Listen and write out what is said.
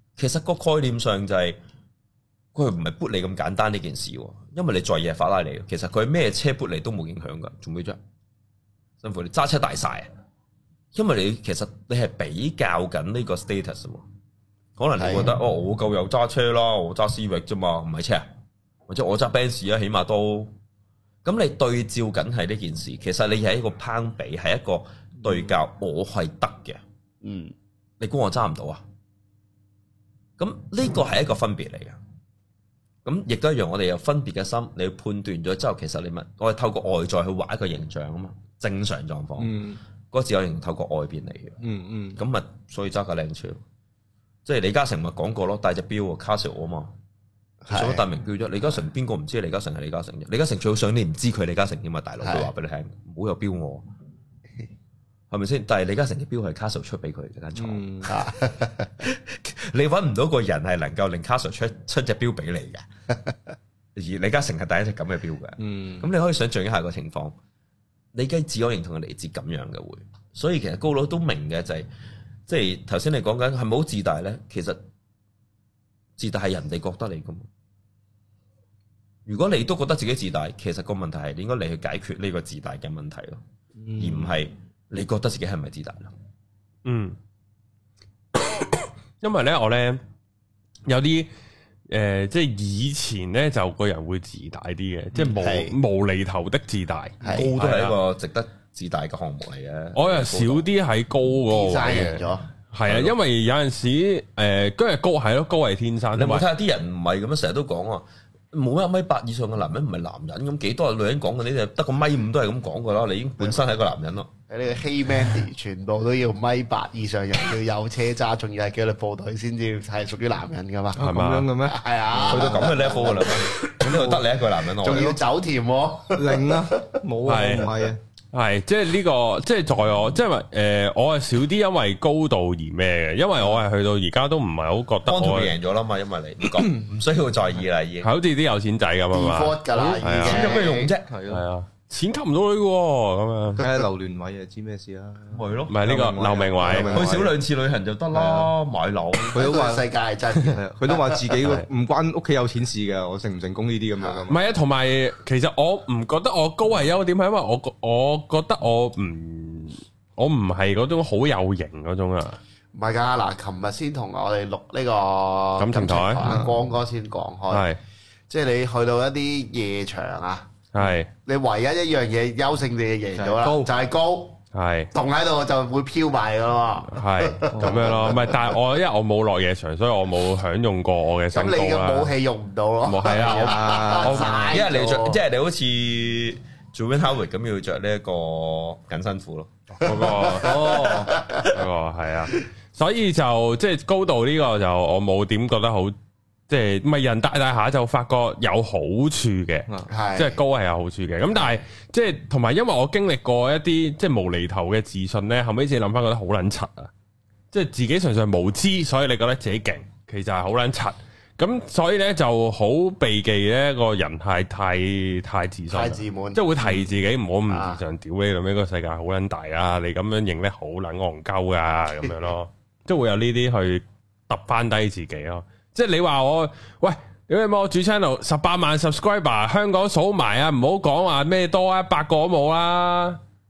其實個概念上就係、佢唔係 boot 你咁簡單呢件事喎，因為你在意係法拉利，其實佢咩車 boot 你都冇影響噶，做咩啫？辛苦你揸車大晒啊！因為你其實你係比較緊呢個 status 喎，可能你覺得哦，我夠有揸車啦，我揸思域啫嘛，唔係車啊，或者我揸 Benz 啊，起碼都咁你對照緊係呢件事，其實你係一個攀比，係一個對較，我係得嘅，嗯，你估我揸唔到啊？咁呢個係一個分別嚟嘅，咁亦都一樣，我哋有分別嘅心，你要判斷咗之後，其實你咪我係透過外在去畫一個形象啊嘛，正常狀況，嗯嗰個自我形象透過外邊嚟嘅。嗯嗯，咁咪所以揸架靚車咯，即係李嘉誠咪講過咯，戴隻錶啊 c a s i 啊嘛，係做咗大名錶啫。李嘉誠邊個唔知李嘉誠係李嘉誠啫？李嘉誠最好想你唔知佢係李嘉誠添啊嘛，大佬係佢話俾你聽，唔好有錶我，係咪先？但係李嘉誠嘅錶係 c a s i 出俾佢嘅間廠，嗯啊，你揾唔到個人係能夠令 c a s i 出出隻錶俾你嘅，而李嘉誠係第一隻咁嘅錶嘅。嗯咁你可以想象一下個情況，你嘅自我認同係嚟自咁樣嘅會，所以其實高佬都明嘅就係、即係頭先你講緊係咪好自大咧？其實自大係人哋覺得你噶嘛。如果你都覺得自己自大，其實個問題係應該你去解決呢個自大嘅問題咯，嗯而唔係你覺得自己係咪自大咯。嗯， 因為咧我咧有啲诶、呃即係以前咧就個人會自大啲嘅，即係係無無厘頭的自大。高係都係一個值得自大嘅項目嚟嘅。我又少啲喺高嗰個晒位嘅，贏咗，係啊，因為有陣時诶，跟、住高係咯，高係天生，你有同埋冇睇下啲人唔係咁樣，成日都講啊，冇一米八以上嘅男人唔係男人咁，幾多女人講嘅呢？得個米五都係咁講噶啦，你已經本身係一個男人咯。你呢個 Hey Mandy 全部都要米八以上，又要有車揸，仲要係紀律部隊先至係屬於男人噶嘛，係咁嘛樣嘅咩？係啊去，到咁嘅 level 噶啦， 咁呢度得你一個男人，我仲要走甜喎，零啊，冇啊，係唔係啊，係，即係呢、個，即係在我，即係話誒，我係少啲因為高度而咩嘅，因為我係去到而家都唔係好覺得幫我佢係贏咗啦嘛，因為你唔講，唔需要在意啦已經。好似啲有錢仔咁啊嘛， default 噶啦，已係啊有咩用經。啫？係係咯，啊，錢吸唔到女喎，咁樣梗係劉聯偉啊，知咩事啦？咪咯啊唔，係呢個劉明劉明偉偉去少兩次旅行就得係啦，買樓。佢都呢個話世界係真嘅，係啊，佢都話自己個唔關屋企有錢事嘅，我成唔成功呢啲咁樣噶唔嘛。係啊，同埋其實我唔覺得我高係優點，係因為我覺我覺得我唔我唔係嗰種好有型嗰種啊，唔係㗎嗱，琴日先同我哋錄呢個感情台阿光哥先講開，係即係你去到一啲夜場啊，係你唯一一樣嘢優勝你就贏咗啦，就就係高係高。係同喺度就會飄埋噶咯係咁樣咯，唔係，但係我因為我冇落夜場，所以我冇享用過我嘅喎，咁身你嘅高啊武啦，器用唔到咯。冇係啊我啊我曬咗因為你着，即係你好似 j u l i a n Howard 咁要着呢一個緊身褲咯。 嗰個。哦。嗰個係啊，所以就即係高度呢個就我冇點覺得好，即係咪人大大下就發覺有好處嘅，係即係高係有好處嘅。咁但係即係同埋因為我經歷過一啲即係無厘頭嘅自信呢，後尾先諗翻覺得好撚柒啊！即係自己純粹係無知，所以你覺得自己勁，其實係好撚柒。咁所以呢，就好避忌呢個人係太太自信啦，太自滿即係會提自己唔好咁啊自上屌你咁樣個世界好撚大啊！你咁樣認咧好撚戇鳩啊咁樣咯，即係會有呢啲去揼翻低自己咯。即係你話我喂，你有冇主 channel 十八萬 subscriber，香港數埋啊，唔好講話咩多啊，百個都冇啦。